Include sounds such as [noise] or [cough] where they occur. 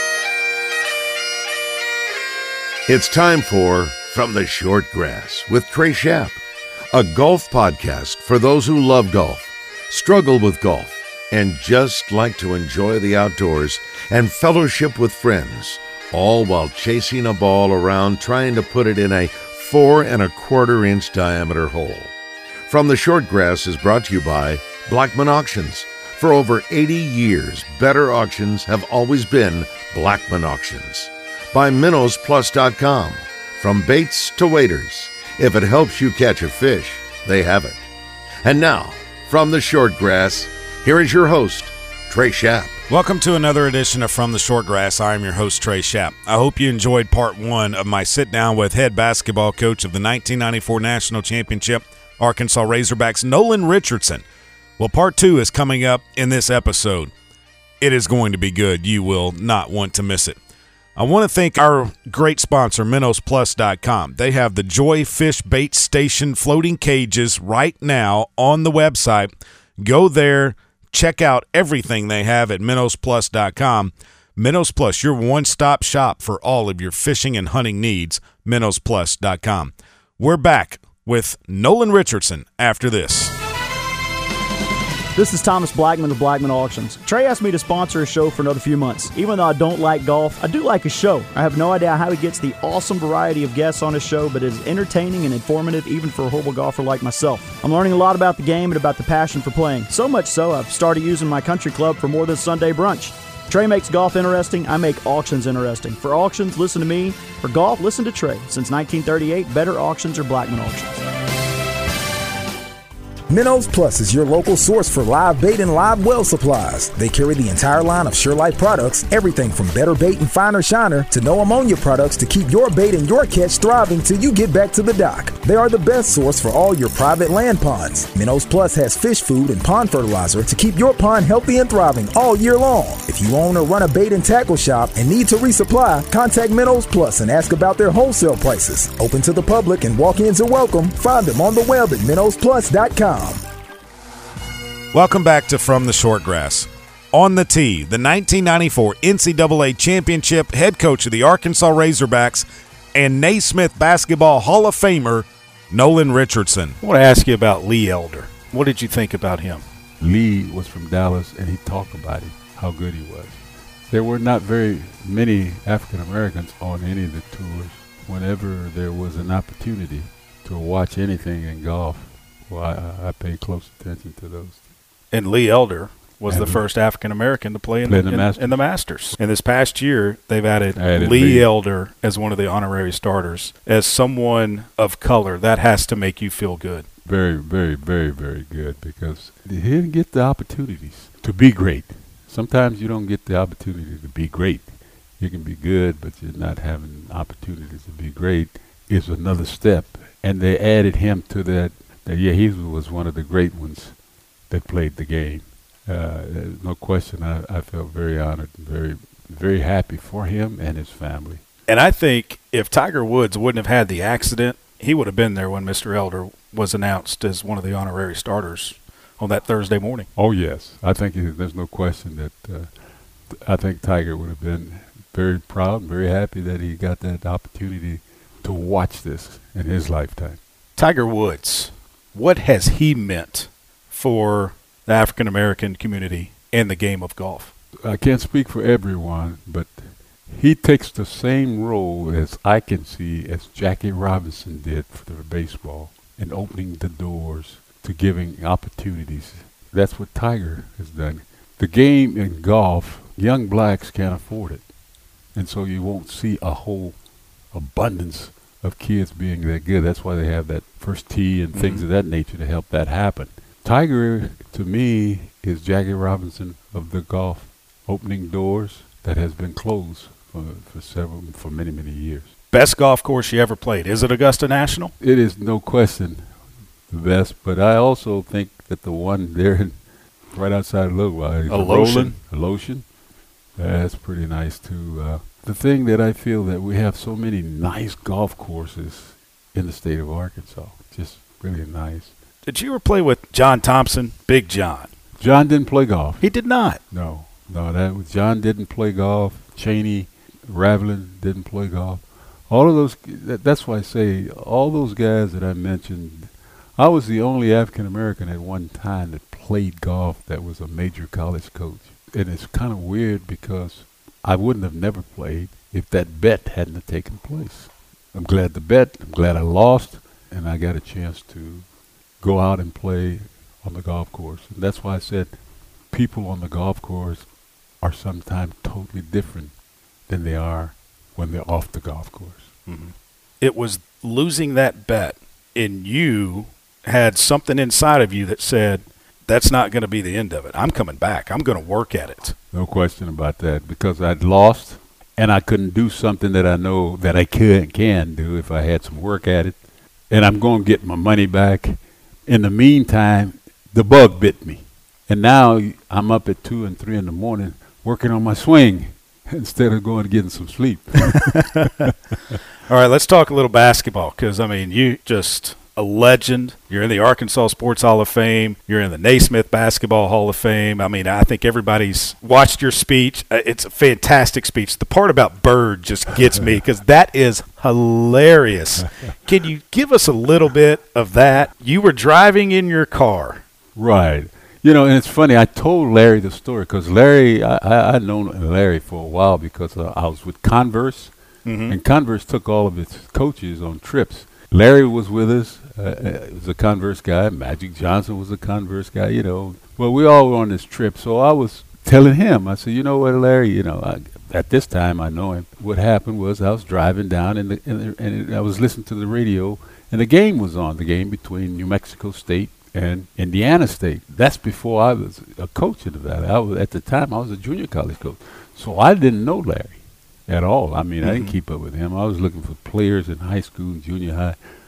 It's time for From the Short Grass with Trey Schapp, a golf podcast for those who love golf, struggle with golf, and just like to enjoy the outdoors and fellowship with friends, all while chasing a ball around trying to put it in a four and a quarter inch diameter hole. From the Short Grass is brought to you by Blackman Auctions. For over 80 years, better auctions have always been Blackman Auctions. By MinnowsPlus.com. From baits to waders, if it helps you catch a fish, they have it. And now, from the Short Grass, here is your host, Trey Schapp. Welcome to another edition of From the Short Grass. I am your host, Trey Schapp. I hope you enjoyed part one of my sit down with head basketball coach of the 1994 National Championship, Arkansas Razorbacks, Nolan Richardson. Well, part two is coming up in this episode. It is going to be good. You will not want to miss it. I want to thank our great sponsor, MinnowsPlus.com. They have the Joy Fish Bait Station floating cages right now on the website. Go there Check out everything they have at minnowsplus.com. Minnows Plus, your one stop shop for all of your fishing and hunting needs. MinnowsPlus.com. We're back with Nolan Richardson after this. This is Thomas Blackman of Blackman Auctions. Trey asked me to sponsor a show for another few months. Even though I don't like golf, I do like a show. I have no idea how he gets the awesome variety of guests on his show, but it is entertaining and informative even for a horrible golfer like myself. I'm learning a lot about the game and about the passion for playing. So much so, I've started using my country club for more than Sunday brunch. Trey makes golf interesting. I make auctions interesting. For auctions, listen to me. For golf, listen to Trey. Since 1938, better auctions are Blackman Auctions. Minnows Plus is your local source for live bait and live well supplies. They carry the entire line of SureLife products, everything from better bait and finer shiner to no ammonia products to keep your bait and your catch thriving till you get back to the dock. They are the best source for all your private land ponds. Minnows Plus has fish food and pond fertilizer to keep your pond healthy and thriving all year long. If you own or run a bait and tackle shop and need to resupply, contact Minnows Plus and ask about their wholesale prices. Open to the public and walk-ins are welcome. Find them on the web at minnowsplus.com. Welcome back to From the Short Grass. On the tee, the 1994 NCAA Championship head coach of the Arkansas Razorbacks and Naismith Basketball Hall of Famer, Nolan Richardson. I want to ask you about Lee Elder. What did you think about him? Lee was from Dallas, and he talked about him, how good he was. There were not very many African Americans on any of the tours. Whenever there was an opportunity to watch anything in golf, well, I, I paid close attention to those and Lee Elder was and the first African American to play in, play the, in, the in, in, the Masters. And this past year, they've added, added Lee, Lee Elder as one of the honorary starters. As someone of color, that has to make you feel good. Very, very, very, very good because he didn't get the opportunities to be great. Sometimes you don't get the opportunity to be great. You can be good, but you're not having opportunities to be great. Is another step, and they added him to that. That yeah, he was one of the great ones that played the game. Uh, no question, I, I felt very honored and very, very happy for him and his family. And I think if Tiger Woods wouldn't have had the accident, he would have been there when Mr. Elder was announced as one of the honorary starters on that Thursday morning. Oh yes, I think there's no question that uh, I think Tiger would have been very proud, and very happy that he got that opportunity to watch this in his lifetime. Tiger Woods, what has he meant for the African American community and the game of golf? I can't speak for everyone, but he takes the same role as I can see as Jackie Robinson did for baseball in opening the doors to giving opportunities. That's what Tiger has done. The game in golf, young blacks can't afford it. And so you won't see a whole abundance of kids being that good. That's why they have that first tee and mm-hmm. things of that nature to help that happen. Tiger, to me, is Jackie Robinson of the golf, opening doors that has been closed for, for several, for many, many years. Best golf course you ever played? Is it Augusta National? It is no question the best, but I also think that the one there right outside of Little is a Alotian. Alotian. That's pretty nice too. Uh, the thing that I feel that we have so many nice golf courses in the state of Arkansas. Just really nice. Did you ever play with John Thompson, Big John? John didn't play golf. He did not. No, no, that was John didn't play golf. Chaney, Raveling didn't play golf. All of those. That, that's why I say all those guys that I mentioned. I was the only African American at one time that played golf that was a major college coach, and it's kind of weird because I wouldn't have never played if that bet hadn't taken place. I'm glad the bet. I'm glad I lost, and I got a chance to go out and play on the golf course. And that's why I said people on the golf course are sometimes totally different than they are when they're off the golf course. Mm-hmm. It was losing that bet, and you had something inside of you that said, that's not going to be the end of it. I'm coming back. I'm going to work at it. No question about that because I'd lost and I couldn't do something that I know that I can can do if I had some work at it. And I'm going to get my money back. In the meantime, the bug bit me. And now I'm up at 2 and 3 in the morning working on my swing [laughs] instead of going to getting some sleep. [laughs] All right, let's talk a little basketball because, I mean, you just a legend. You're in the Arkansas Sports Hall of Fame. You're in the Naismith Basketball Hall of Fame. I mean, I think everybody's watched your speech. Uh, it's a fantastic speech. The part about Bird just gets me because [laughs] that is hilarious. Can you give us a little bit of that? You were driving in your car. Right. You know, and it's funny. I told Larry the story because Larry, I, I, I'd known Larry for a while because uh, I was with Converse, mm-hmm. and Converse took all of its coaches on trips. Larry was with us. Uh, uh, was a Converse guy. Magic Johnson was a Converse guy. You know, well, we all were on this trip. So I was telling him, I said, you know what, Larry, you know, I, at this time I know him. What happened was I was driving down and, the, and, the, and I was listening to the radio, and the game was on. The game between New Mexico State and Indiana State. That's before I was a coach in Valley. I was, at the time I was a junior college coach, so I didn't know Larry at all. I mean, mm-hmm. I didn't mm-hmm. keep up with him. I was looking for players in high school and junior high